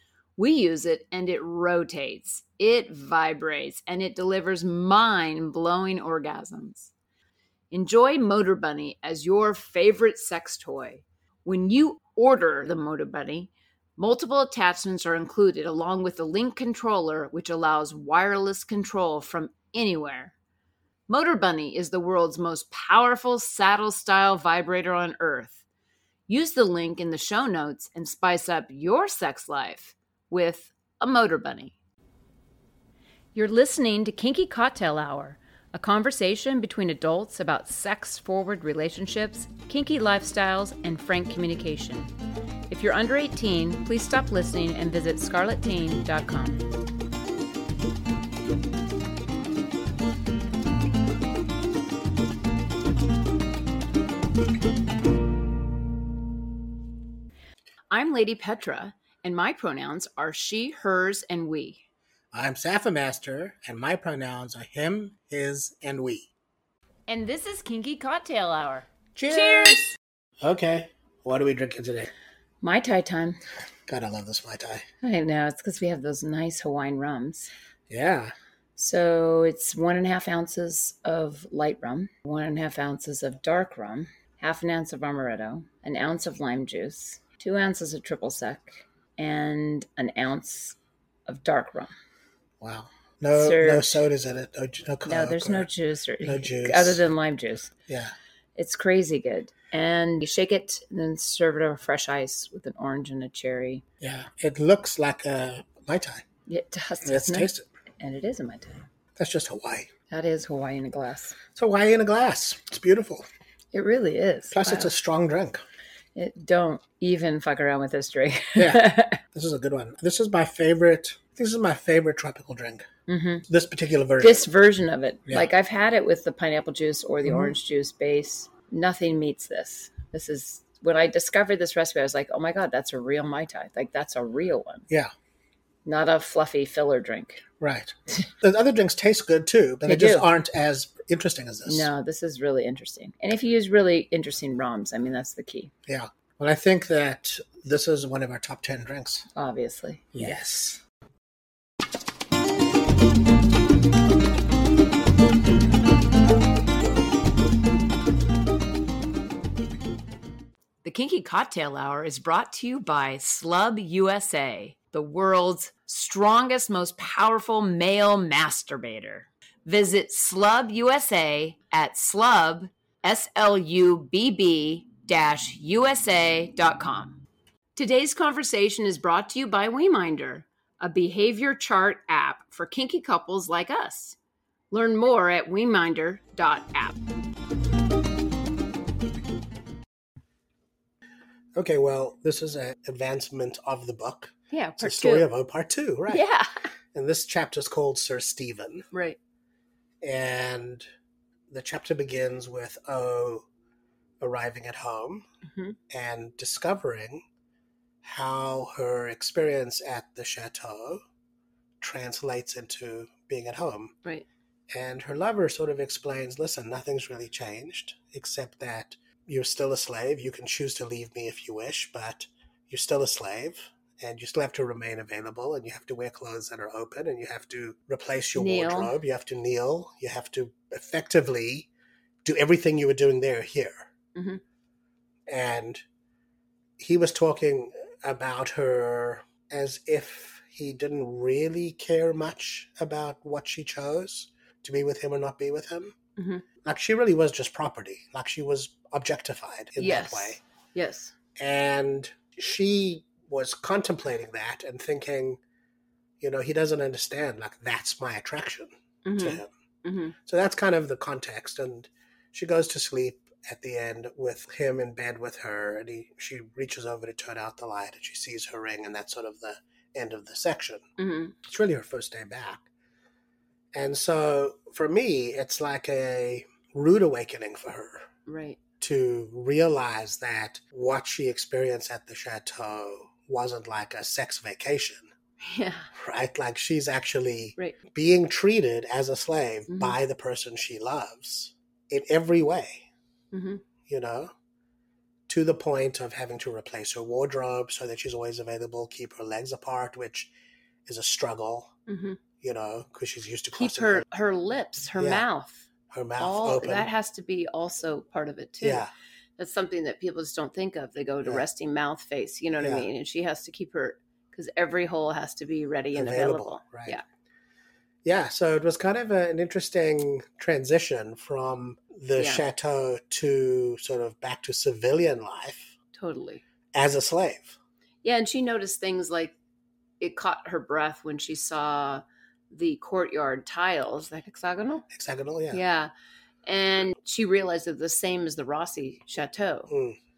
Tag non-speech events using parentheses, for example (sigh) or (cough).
We use it and it rotates, it vibrates, and it delivers mind blowing orgasms. Enjoy Motor Bunny as your favorite sex toy. When you order the Motor Bunny, Multiple attachments are included, along with a link controller, which allows wireless control from anywhere. Motor Bunny is the world's most powerful saddle style vibrator on earth. Use the link in the show notes and spice up your sex life with a Motor Bunny. You're listening to Kinky Cocktail Hour, a conversation between adults about sex forward relationships, kinky lifestyles, and frank communication. If you're under 18, please stop listening and visit scarletteen.com. I'm Lady Petra, and my pronouns are she, hers, and we. I'm Safa Master, and my pronouns are him, his, and we. And this is Kinky Cocktail Hour. Cheers! Okay, what are we drinking today? Mai Tai time. God, I love this Mai Tai. I know, it's because we have those nice Hawaiian rums. Yeah. So it's one and a half ounces of light rum, one and a half ounces of dark rum, half an ounce of amaretto, an ounce of lime juice, two ounces of triple sec, and an ounce of dark rum. Wow. No Served. no sodas in it. No, ju- no Coke. No, there's no or- juice or (laughs) no juice. other than lime juice. Yeah. It's crazy good. And you shake it and then serve it over fresh ice with an orange and a cherry. Yeah. It looks like a Mai Tai. It does. Let's doesn't it? taste it. And it is in my time. That's just Hawaii. That is Hawaii in a glass. It's Hawaii in a glass. It's beautiful. It really is. Plus, it's a strong drink. a it, don't even fuck around with this drink. (laughs) Yeah. This is a good one. This is my favorite. This is my favorite tropical drink. hmm This particular version. This version of it, Yeah. like I've had it with the pineapple juice or the Mhm. orange juice base. Nothing meets this. This is when I discovered this recipe. I was like, oh my god, that's a real mai tai. Like that's a real one, Yeah. not a fluffy filler drink. Right. the other drinks taste good too, but they, They just do. aren't as interesting as this. No, this is really interesting. And if you use really interesting ROMs, I mean that's the key, Yeah. Well, I think that this is one of our top 10 drinks. obviously. Yes. The Kinky Cocktail Hour is brought to you by Slub USA, the world's strongest, most powerful male masturbator. Visit Slub USA at slub, S L U B B USA.com. Today's conversation is brought to you by WeMinder, a behavior chart app for kinky couples like us. Learn more at WeMinder.app. Okay, well, this is an advancement of the book. Yeah, It's a story of O Part 2, right? Yeah, And this chapter is called Sir Stephen. right. And the chapter begins with O arriving at home Mhm. and discovering how her experience at the chateau translates into being at home. Right. And her lover sort of explains listen, nothing's really changed, except that you're still a slave. You can choose to leave me if you wish, but you're still a slave. And you still have to remain available, and you have to wear clothes that are open, and you have to replace your Kneel. wardrobe. You have to kneel. You have to effectively do everything you were doing there here. Mhm. And he was talking about her as if he didn't really care much about what she chose to be with him or not be with him. Mhm. Like she really was just property. Like she was objectified in yes. that way. Yes. And she was contemplating that and thinking, you know, he doesn't understand. Like that's my attraction to Mhm. him. Mm-hmm. So that's kind of the context. And she goes to sleep at the end with him in bed with her, and he, she reaches over to turn out the light, and she sees her ring, and that's sort of the end of the section. Mm-hmm. It's really her first day back. And so for me, it's like a rude awakening for her Right. (laughs) to realize that what she experienced at the chateau wasn't like a sex vacation. (laughs) Yeah. right? Like she's actually Right. being treated as a slave Mhm. by the person she loves in every way, hmm you know, to the point of having to replace her wardrobe so that she's always available, keep her legs apart, which is a struggle, hmm you know, because she's used to Keep crossing her her lips, her Yeah. mouth, her mouth all open. that has to be also part of it too. yeah, That's something that people just don't think of. They go to Yeah. resting mouth face. You know what Yeah. I mean? And she has to keep her because every hole has to be ready and Available, available. right. Yeah. yeah. So it was kind of a, an interesting transition from the Yeah. chateau to sort of back to civilian life Totally. as a slave. Yeah, and she noticed things like it caught her breath when she saw the courtyard tiles, that hexagonal. Hexagonal, Yeah. yeah. And she realized that the same as the Rossi chateau. Mm.